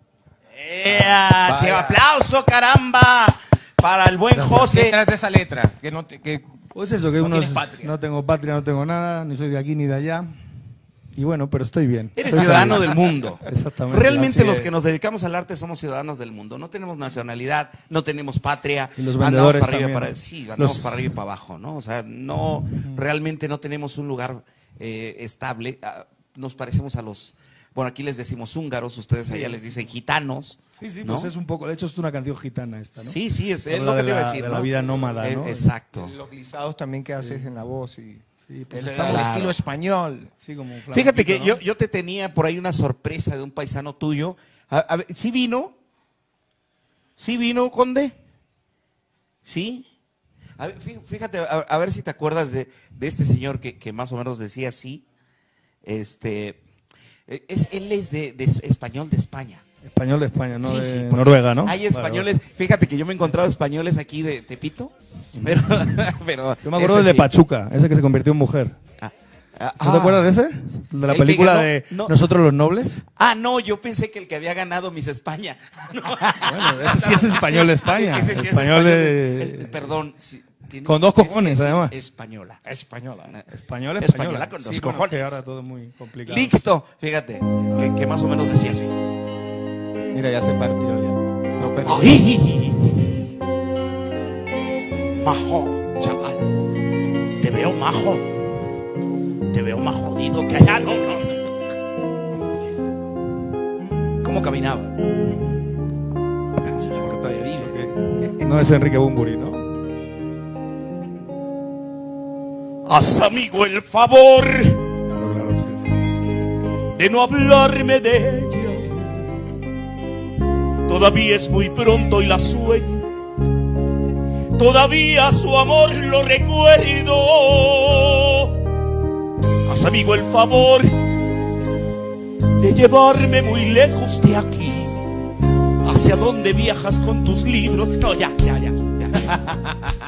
¡Ea! che, aplauso, caramba! Para el buen ¿Qué José. trata esa letra? Que no te- que- Pues eso, que No uno tienes es- patria. no tengo patria, no tengo nada, ni soy de aquí ni de allá. Y bueno, pero estoy bien. Eres ciudadano del mundo. Exactamente. Realmente los que nos dedicamos al arte somos ciudadanos del mundo. No tenemos nacionalidad, no tenemos patria. Y los andamos vendedores para arriba también, para ¿no? sí, andamos Los- para arriba y para abajo, ¿no? O sea, no realmente no tenemos un lugar eh, estable. Ah, nos parecemos a los, bueno, aquí les decimos húngaros, ustedes allá les dicen gitanos. Sí, sí, ¿no? pues es un poco. De hecho, es una canción gitana esta, ¿no? Sí, sí, es, lo que te iba a decir. de ¿no? la vida nómada, Eh, ¿no? Exacto. Los guisados también que haces en la voz y Sí, pues el está estilo español. Sí, como un Fíjate que yo, yo te tenía por ahí una sorpresa de un paisano tuyo. A, a ver, ¿Sí vino? ¿Sí vino, Conde? ¿Sí? A ver, fí- fíjate, a, a ver si te acuerdas de, de este señor que, que más o menos decía así. Este, eh, es, él es de, de es- español de España. Español de España, no Sí, de sí, porque Noruega, ¿no? Hay Vale, españoles, fíjate que yo me he encontrado españoles aquí de Tepito, pero, pero Yo me acuerdo del de sí. Pachuca, ese que se convirtió en mujer. Ah, ah, ¿No te ah. acuerdas de ese? De la película ganó- de no. Nosotros los Nobles. Ah, no, yo pensé que el que había ganado Miss España. No. Bueno, ese sí es español de España. Ese sí es español de... es- perdón. sí, Con dos es- cojones, es- además. Española. Española. Español, Española española. con Sí, dos bueno, cojones. que ahora todo es muy complicado. Listo, fíjate, que, que más o menos decía así. Mira, ya se partió ya. No perdió. ¡Ay! Majo, chaval. Te veo majo. Te veo más jodido que allá. No, no. ¿Cómo caminaba? Porque todavía vive. No es Enrique Bumburi, ¿no? Haz amigo el favor Claro, claro, sí, sí. de no hablarme de ella. Todavía es muy pronto y la sueño. Todavía su amor lo recuerdo. Haz amigo el favor de llevarme muy lejos de aquí. ¿Hacia dónde viajas con tus libros? No, ya, ya, ya.